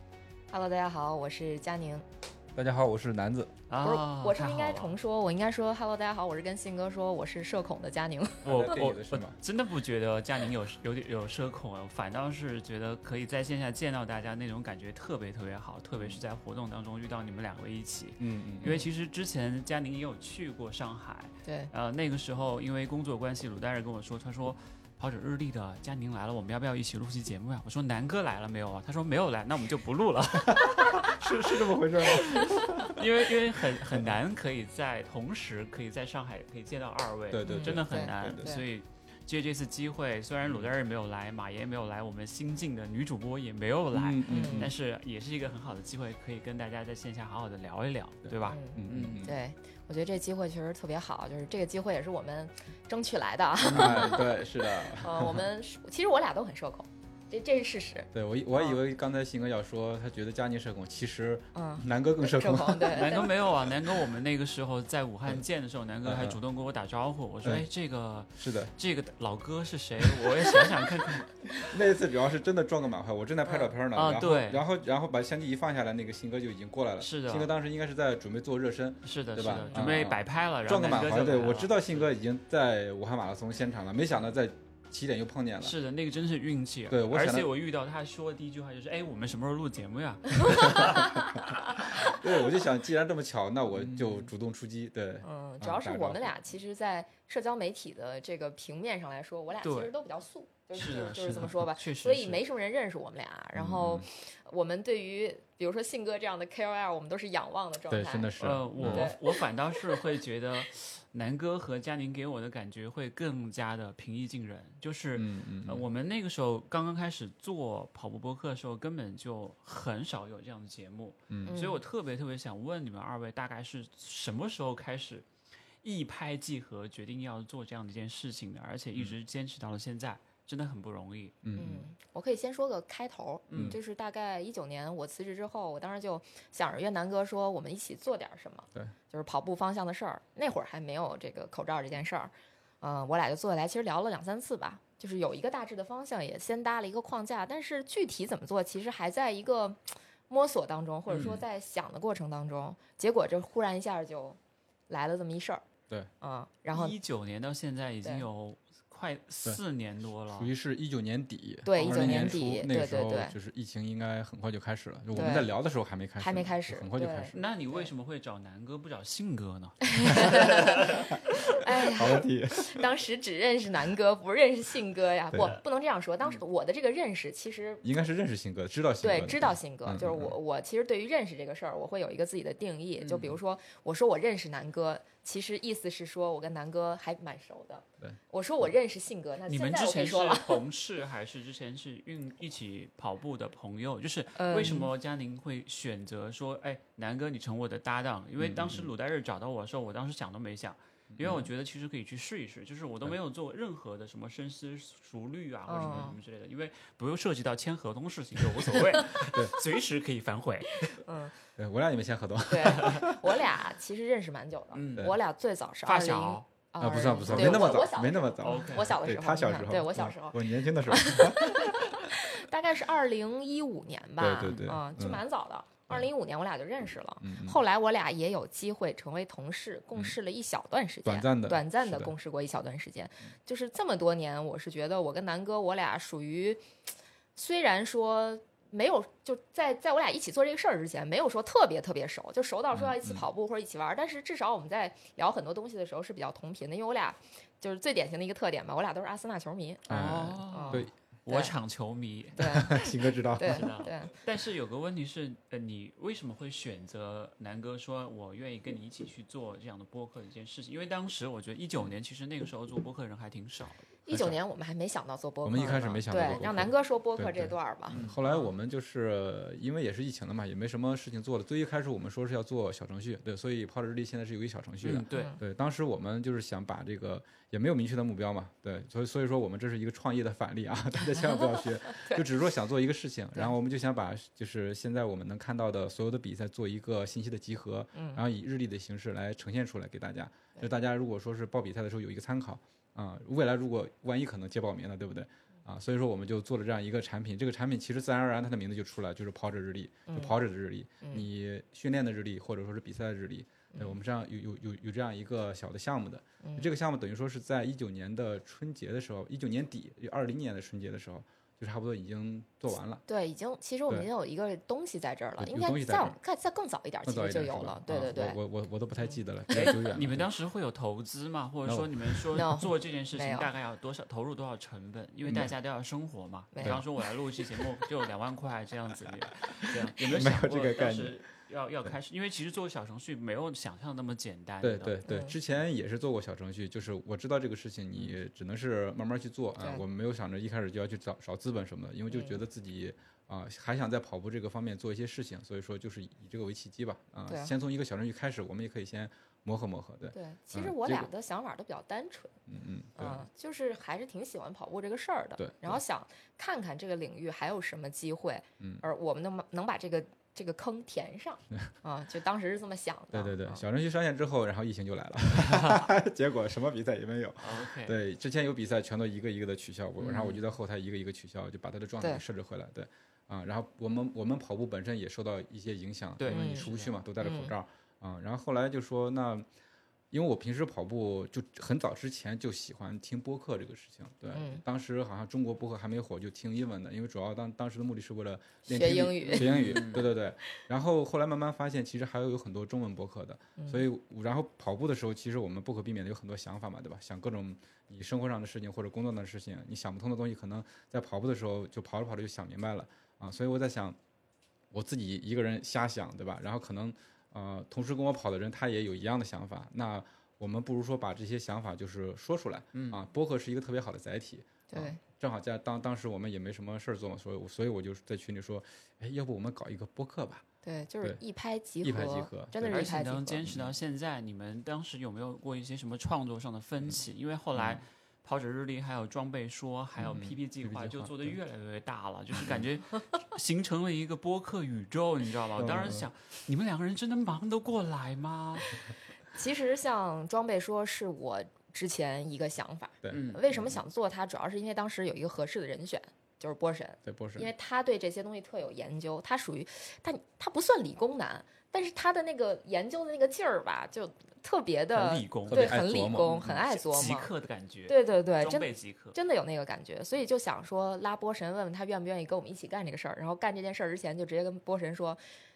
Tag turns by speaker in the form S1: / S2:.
S1: Hello，大家好，我是佳宁。
S2: 大家好，我是南子。
S3: 啊！
S1: 不是，我是
S3: 太
S1: 不是应该
S3: 好了
S1: 重说，我应该说 Hello，大家好，我是跟信哥说我是社恐的 佳宁。
S3: 我
S2: 在店
S3: 我
S2: 里的是
S3: 我
S2: 吗
S3: 真的不觉得佳宁有有点有社恐啊，我反倒是觉得可以在线下见到大家那种感觉特别特别好，特别是在活动当中遇到你们两个一起。
S2: 嗯
S3: 因为其实之前佳宁也有去过上海，
S1: 对，
S3: 呃，那个时候因为工作关系，鲁大人跟我说，他说跑者日历的佳宁来了，我们要不要一起录期节目呀、我说南哥来了没有啊？他说没有来，那我们就不录了，
S2: 是是这么回事吗？
S3: 因为因为很很难可以在同时可以在上海可以见到二位，
S2: 对对，嗯对
S3: 真的很
S1: 对
S3: 难。
S2: 对
S1: 对
S3: 所以借这次机会，虽然鲁大人没有来，马爷没有来，我们新晋的女主播也没有来，
S2: 嗯嗯
S3: 但
S2: 嗯
S3: 是也是一个很好的机会，可以跟大家在线下好好的聊一聊，对吧？
S1: 嗯，
S2: 嗯嗯嗯，
S1: 对，我觉得这机会确实特别好，就是这个机会也是我们争取来的啊。
S2: 哎，对，是的，
S1: 呃，我们是其实我俩都很社恐，这这是事实。
S2: 对我以我还以为刚才新哥要说他觉得佳宁社恐，其实
S1: 嗯，
S2: 南哥更社
S1: 社
S2: 恐。
S1: 恐对。
S3: 南哥
S1: 但
S3: 没有啊，南哥我们那个时候在武汉
S2: 嗯
S3: 见的时候，南哥
S2: 嗯
S3: 还
S2: 嗯
S3: 主动跟我打招呼，我说
S2: 嗯
S3: 哎这个
S2: 是的，
S3: 这个老哥是谁？我也想想看看。
S2: 那一次主要是真的撞个满怀，我正在拍照片呢，
S3: 嗯啊
S2: 然后
S3: 对
S2: 然后然后把相机一放下来，那个新哥就已经过来了。
S3: 是的
S2: 新哥当时应该是在准备做热身，
S3: 是的，是
S2: 对吧
S3: 的，
S2: 嗯
S3: 准备
S2: 嗯
S3: 摆拍了，然后
S2: 撞个
S3: 南
S2: 满
S3: 哥就
S2: 怀。对，
S3: 来了
S2: 我知道新哥已经在武汉马拉松现场了，没想到在起点又碰见了。
S3: 是的，那个真是运气啊。
S2: 对我
S3: 而
S2: 想
S3: 且
S2: 到
S3: 我遇到他说的第一句话就是：“哎，我们什么时候录节目 呀
S2: 对，我就想，既然这么巧，那我就主动出击。对，
S1: 嗯，主
S2: 啊
S1: 要是
S2: 打
S1: 我
S2: 招
S1: 们
S2: 呼
S1: 俩其实，在社交媒体的这个平面上来说，我俩其
S3: 对
S1: 实都比较素，就是是
S3: 的
S1: 就是这
S3: 的
S1: 么说吧？”。
S3: 确实，
S1: 所以没什么人认识我们俩。然后
S2: 嗯
S1: 我们对于比如说信哥这样的 KOL，我们都是仰望的状态。
S2: 对，真的是。嗯
S3: 呃，
S1: 对
S3: 我我反倒是会觉得，南哥和佳宁给我的感觉会更加的平易近人。就是、
S2: 嗯嗯
S3: 呃，我们那个时候刚刚开始做跑步播客的时候，根本就很少有这样的节目，
S1: 嗯，
S3: 所以我特别特别想问你们二位，大概是什么时候开始一拍即合，决定要做这样的一件事情的，而且一直坚持到了现在，真的很不容易。
S2: 嗯嗯
S1: 嗯，我可以先说个开头，
S3: 嗯
S1: 就是大概一九年我辞职之后，我当时就想着越南哥说我们一起做点什么，
S2: 对，
S1: 就是跑步方向的事儿。那会儿还没有这个口罩这件事儿，嗯、我俩就坐下来，其实聊了两三次吧，就是有一个大致的方向，也先搭了一个框架，但是具体怎么做，其实还在一个摸索当中，或者说
S2: 嗯
S1: 在想的过程当中，结果这忽然一下就来了这么一事儿，
S2: 对，
S1: 嗯，然后
S3: 一九年到现在已经
S1: 对
S3: 有快四年多了
S2: 属。于是一九年底，
S1: 对
S2: 20
S1: 19
S2: 年
S1: 底对
S2: 初那个
S1: 对
S2: 时候
S1: 对
S2: 就是疫情应该很快就开始了，就我
S1: 对
S2: 们在聊的时候还没开始呢，
S1: 还没开始
S2: 就很快就
S1: 对
S2: 开始了。
S3: 那你为什么会找南哥不找信哥呢？
S1: 哎呀，
S2: 好问题，
S1: 当时只认识南哥，不认识信哥呀。
S2: 对啊嗯
S1: 不，不能这样说。当时我的这个认识，其实
S2: 应该是认识新哥，知道新哥的，
S1: 对知道信哥，
S2: 嗯
S1: 就是
S2: 嗯
S1: 我我其实对于认识这个事儿，我会有一个自己的定义。就比如说，我说我认识南哥，其实意思是说我跟南哥还蛮熟的
S2: 对。
S1: 我说我认识信哥，那
S3: 你
S1: 呃现
S3: 们之
S1: 在我可以
S3: 前是
S1: 说了。
S3: 同事，还是之前是运一起跑步的朋友？就是
S1: 嗯
S3: 为什么佳宁会选择说，哎，南哥你成我的搭档？因为当时鲁代日找到我的时候，我当时想都没想，因为我觉得其实可以去试一试，就是我都没有做任何的什么深思熟虑啊，或者什么
S1: 嗯
S3: 什么之类的，因为不用涉及到签合同事情就无所谓，随时可以反悔。
S2: 对我俩也没签合同
S1: 对， 我俩其实认识蛮久
S3: 嗯
S1: 的。我俩最早是
S3: 发
S1: 二零
S3: 小，
S2: 啊，不算
S1: 算
S2: 不算，
S1: 算，
S2: 没那么
S1: 哦我我小
S2: 早，没那么早。
S3: OK
S1: 我小的
S2: 对
S1: 时候，
S2: 他小
S1: 你看
S2: 时候，
S1: 对我小
S2: 嗯
S1: 时候，
S2: 哦我年轻的 时候，
S1: 大概是二零一五年吧，
S2: 对对对
S1: 嗯，就
S2: 嗯
S1: 蛮早的。二零一五年我俩就认识了，
S2: 嗯嗯
S1: 后来我俩也有机会成为同事，共事了一小段时间，
S2: 短暂的
S1: 短暂
S2: 是
S1: 的
S2: 的嗯
S1: 共事过一小段时间。就是这么多年，我是觉得我跟南哥，我俩属于虽然说。没有，就在在我俩一起做这个事儿之前，没有说特别特别熟，就熟到
S2: 嗯
S1: 说要一起跑步或者一起玩儿。但是至少我们在聊很多东西的时 候是比较同频的，因为我俩就是最典型的一个特点吧，我俩都是阿森纳球迷。
S2: 哎
S3: 哦
S1: 嗯
S2: 对啊
S3: 我场球迷。
S1: 对
S2: 鑫哥知道，
S1: 对
S3: 知道
S1: 对，
S3: 但是有个问题是，呃，你为什么会选择南哥说我愿意跟你一起去做这样的播客这件事情？因为当时我觉得一九年其实那个时候做播客人还挺少的。
S1: 一九年我们还没想到做播
S2: 我
S1: 客呢，
S2: 们一开始没想到
S1: 对
S2: 过，
S1: 让南哥说播客
S2: 对对
S1: 这段儿吧。
S2: 嗯后来我们就是因为也是疫情了嘛，也没什么事情做了。最一开始我们说是要做小程序，对，所以泡日历现在是有一个小程序的。
S3: 嗯，对，
S1: 嗯
S2: 对，当时我们就是想把这个也没有明确的目标嘛，对，所以所以说我们这是一个创业的反例啊， 大家千万不要 学，就只是说想做一个事情，然后我们就想把就是现在我们能看到的所有的比赛做一个信息的集合，
S1: 嗯
S2: 然后以日历的形式来呈现出来给大家，就大家如果说是报比赛的时候有一个参考啊、未来如果万一可能接报名了，对不对？啊，所以说我们就做了这样一个产品，这个产品其实自然而然它的名字就出来，就是跑者日历，就
S1: 嗯
S2: 跑者的日历，你训练的日历或者说是比赛的日历，对，
S1: 嗯
S2: 我们这样有有有有这样一个小的项目的，这个项目等于说是在一九年的春节的时候，一九年底，二零年的春节的时候，就差不多已经做完了。
S1: 对，已经其实我们已
S2: 对
S1: 经有一个东西在这儿了，
S2: 对
S1: 应
S2: 有
S1: 该
S2: 东西
S1: 再
S2: 在这
S1: 我
S2: 儿
S1: 们再再更早一点，
S2: 更
S1: 其
S2: 早一
S1: 实
S2: 点
S1: 就是有
S2: 吧
S1: 了。对
S2: 啊
S1: 对嗯哎对，
S2: 我我我我都不太记得了，比较久远了。
S3: 哎你们
S2: 对
S3: 当时会有投资吗？或者说你们
S1: No
S3: 说做这件事
S1: 没
S3: 情
S1: 有
S3: 大概要多少投入多少成本？因为
S2: 没
S3: 大
S2: 有
S3: 家都要生活嘛。
S1: 没
S3: 比
S1: 有
S3: 方说我来录一期节目就两万块这样子 的，这样啊有没有
S2: 没
S3: 想
S2: 有这
S3: 过
S2: 个概
S3: 当
S2: 念
S3: 时要要开始？因为其实做小程序没有想象那么简单。
S2: 对
S3: 的
S2: 对对，
S1: 嗯
S2: 之前也是做过小程序，就是我知道这个事情，你只能是慢慢去做啊
S1: 对。
S2: 我们没有想着一开始就要去找找资本什么的，因为就
S1: 嗯
S2: 觉得自己啊、还想在跑步这个方面做一些事情，所以说就是以这个为契机吧。啊
S1: 对啊，
S2: 先从一个小程序开始，我们也可以先磨合磨合。对，
S1: 对，其实
S2: 嗯
S1: 我
S2: 结
S1: 俩
S2: 果
S1: 的想法都比较单纯，
S2: 嗯嗯，对。
S1: 嗯，就是还是挺喜欢跑步这个事儿的，
S2: 对
S1: 然后想看看这个领域还有什么机会，
S2: 嗯
S1: 而我们能把能把这个这个坑填 上，啊，就当时是这么想
S2: 对
S1: 的，
S2: 对对，
S1: 嗯
S2: 小程序上线之后，然后疫情就来了， 结果什么比赛也没有。
S3: ，OK。
S2: 对，之前有比赛全都一个一个的取消，我、然后我就在后台一个一个取消，就把他的状态
S1: 对
S2: 给设置回来。对，啊，然后我们我们跑步本身也受到一些影响，
S3: 对
S2: 因为
S1: 嗯
S2: 你出不
S3: 是
S2: 去嘛，都戴着口
S1: 嗯
S2: 罩儿啊。然后后来就说那，因为我平时跑步就很早之前就喜欢听播客这个事情，对，
S1: 嗯
S2: 当时好像中国播客还没火，就听英文的，因为主要当当时的目的是为了练
S1: 学
S2: 听
S1: 英
S2: 力
S1: 语
S2: 学英语， 对对对。然后后来慢慢发现，其实还有有很多中文播客的，
S1: 嗯
S2: 所以我然后跑步的时候，其实我们不可避免的有很多想法嘛，对吧？想各种你生活上的事情或者工作上的事情，你想不通的东西，可能在跑步的时候就跑着跑着就想明白了啊。所以我在想，我自己一个人瞎想，对吧？然后可能呃，同时跟我跑的人他也有一样的想法，那我们不如说把这些想法就是说出来，嗯啊，播客是一个特别好的载体，
S1: 对，
S2: 正好加当当时我们也没什么事儿做嘛，所以我所以我就在群里说，哎，要不我们搞一个播客吧？
S1: 对，就是
S2: 对
S1: 一拍即合，
S2: 一拍即合
S1: 真的嗯
S2: 对
S1: 是
S3: 而
S1: 一
S3: 且
S1: 拍即合
S3: 能，坚持到现在，你们当时有没有过一些什么创作上的分歧？因为后来
S1: 嗯
S3: 跑者日历、还有装备说、还有
S2: 嗯
S3: PP 计
S2: PP 计划
S3: 划就做的
S2: 对
S3: 越来越大了，就是感觉 形成了一个播客宇宙，你知道吧？我
S1: 嗯
S3: 当时想，你们两个人真的忙得过来吗？
S1: 其实像装备说是我之前一个想法，
S2: 对
S3: 嗯
S1: 为什么想做它，主要是因为当时有一个合适的人选，就是波神。
S2: 对，博士
S1: 因，为他对这些东西特有研究，他属于他他不算理工男，但是他的那个研究的那个劲儿吧，就特别的
S3: 很理工，
S2: 特别
S1: 对，
S2: 爱
S1: 很
S2: 琢
S1: 理
S2: 磨
S1: 工，
S2: 嗯
S1: 很爱琢
S3: 极
S1: 磨，
S3: 客的感觉，
S1: 对对对，
S3: 装
S1: 真的
S3: 备极客。
S1: 真的有那个感觉，所以就想说拉波神问问他愿不愿意跟我们一起干这个事儿，然后干这件事儿之前就直接跟波神说，